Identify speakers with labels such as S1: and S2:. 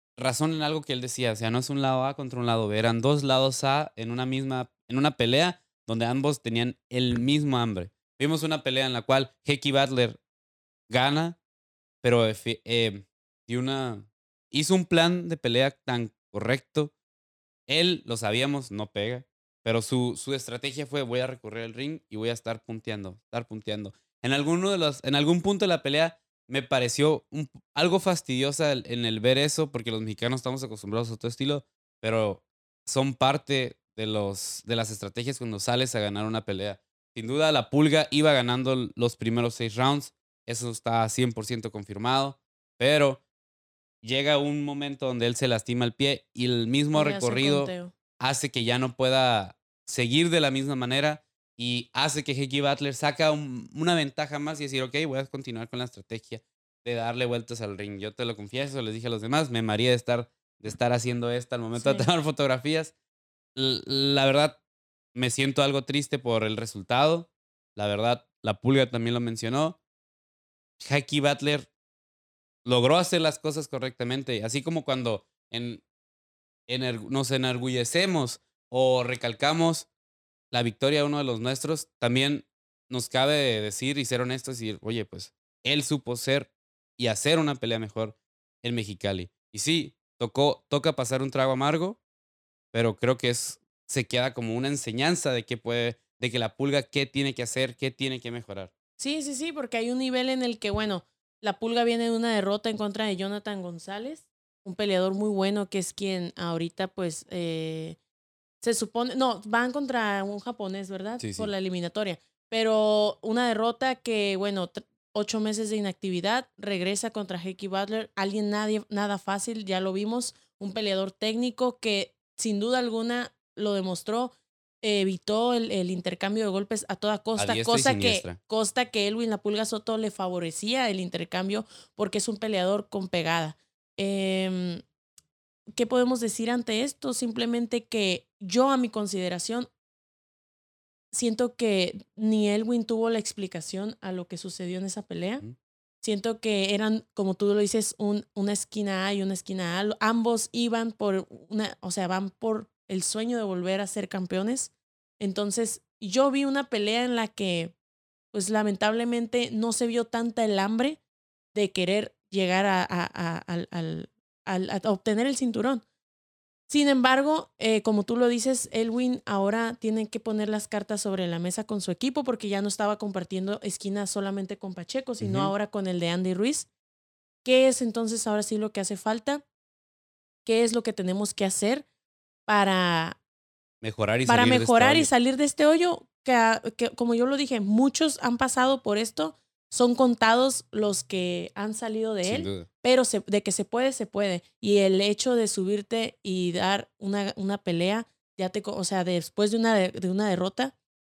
S1: razón en algo que él decía, o sea, no es un lado A contra un lado B, eran dos lados A en una misma, en una pelea donde ambos tenían el mismo hambre. Vimos una pelea en la cual Hecky Butler gana, pero eh, una, hizo un plan de pelea tan correcto. Él, lo sabíamos, no pega, pero su, su estrategia fue voy a recorrer el ring y voy a estar punteando, estar punteando. En, alguno de los, en algún punto de la pelea me pareció algo fastidiosa en el ver eso, porque los mexicanos estamos acostumbrados a otro estilo, pero son parte de, los, de las estrategias cuando sales a ganar una pelea. Sin duda, la pulga iba ganando los primeros seis rounds, eso está 100% confirmado, pero llega un momento donde él se lastima el pie y el mismo recorrido hace que ya no pueda seguir de la misma manera y hace que Hecky Butler saca una ventaja más y decir, ok, voy a continuar con la estrategia de darle vueltas al ring. Yo te lo confieso, les dije a los demás, me maría de estar, de estar haciendo esto al momento de tomar fotografías. la verdad, me siento algo triste por el resultado. La verdad, la pulga también lo mencionó. Hecky Butler logró hacer las cosas correctamente, así como cuando en, nos enorgullecemos o recalcamos la victoria de uno de los nuestros, también nos cabe decir y ser honestos y decir, oye, pues él supo ser y hacer una pelea mejor en Mexicali. Y sí, tocó, toca pasar un trago amargo, pero creo que es, se queda como una enseñanza de que puede, de que la pulga qué tiene que hacer, qué tiene que mejorar.
S2: Sí, sí, sí, porque hay un nivel en el que, bueno, la pulga viene de una derrota en contra de Jonathan González, un peleador muy bueno que es quien ahorita pues eh, se supone, no, van contra un japonés, ¿verdad?
S1: Sí,
S2: Por la eliminatoria. Pero una derrota que, bueno, ocho meses de inactividad, regresa contra Hecky Butler, alguien nadie, nada fácil, ya lo vimos, un peleador técnico que sin duda alguna lo demostró, evitó el, el intercambio de golpes a toda costa, cosa que, costa que Elwin La Pulga Soto le favorecía el intercambio porque es un peleador con pegada. Eh, ¿qué podemos decir ante esto? Simplemente que yo a mi consideración siento que ni Elwin tuvo la explicación a lo que sucedió en esa pelea. Siento que eran, como tú lo dices, un, una esquina A y una esquina A. Ambos iban por una, o sea, van por el sueño de volver a ser campeones. Entonces, yo vi una pelea en la que, pues lamentablemente, no se vio tanta el hambre de querer llegar a, obtener el cinturón. Sin embargo, eh, como tú lo dices, Elwin ahora tiene que poner las cartas sobre la mesa con su equipo porque ya no estaba compartiendo esquina solamente con Pacheco, sino ahora con el de Andy Ruiz. ¿Qué es entonces ahora sí lo que hace falta? ¿Qué es lo que tenemos que hacer para
S1: mejorar y
S2: para
S1: salir
S2: mejorar
S1: de
S2: este y salir de este hoyo? Que, que, como yo lo dije, muchos han pasado por esto son contados los que han salido de él, pero de que se puede, se puede. Y el hecho de subirte y dar una, una pelea, ya te, o sea, después de una, de, una derrota,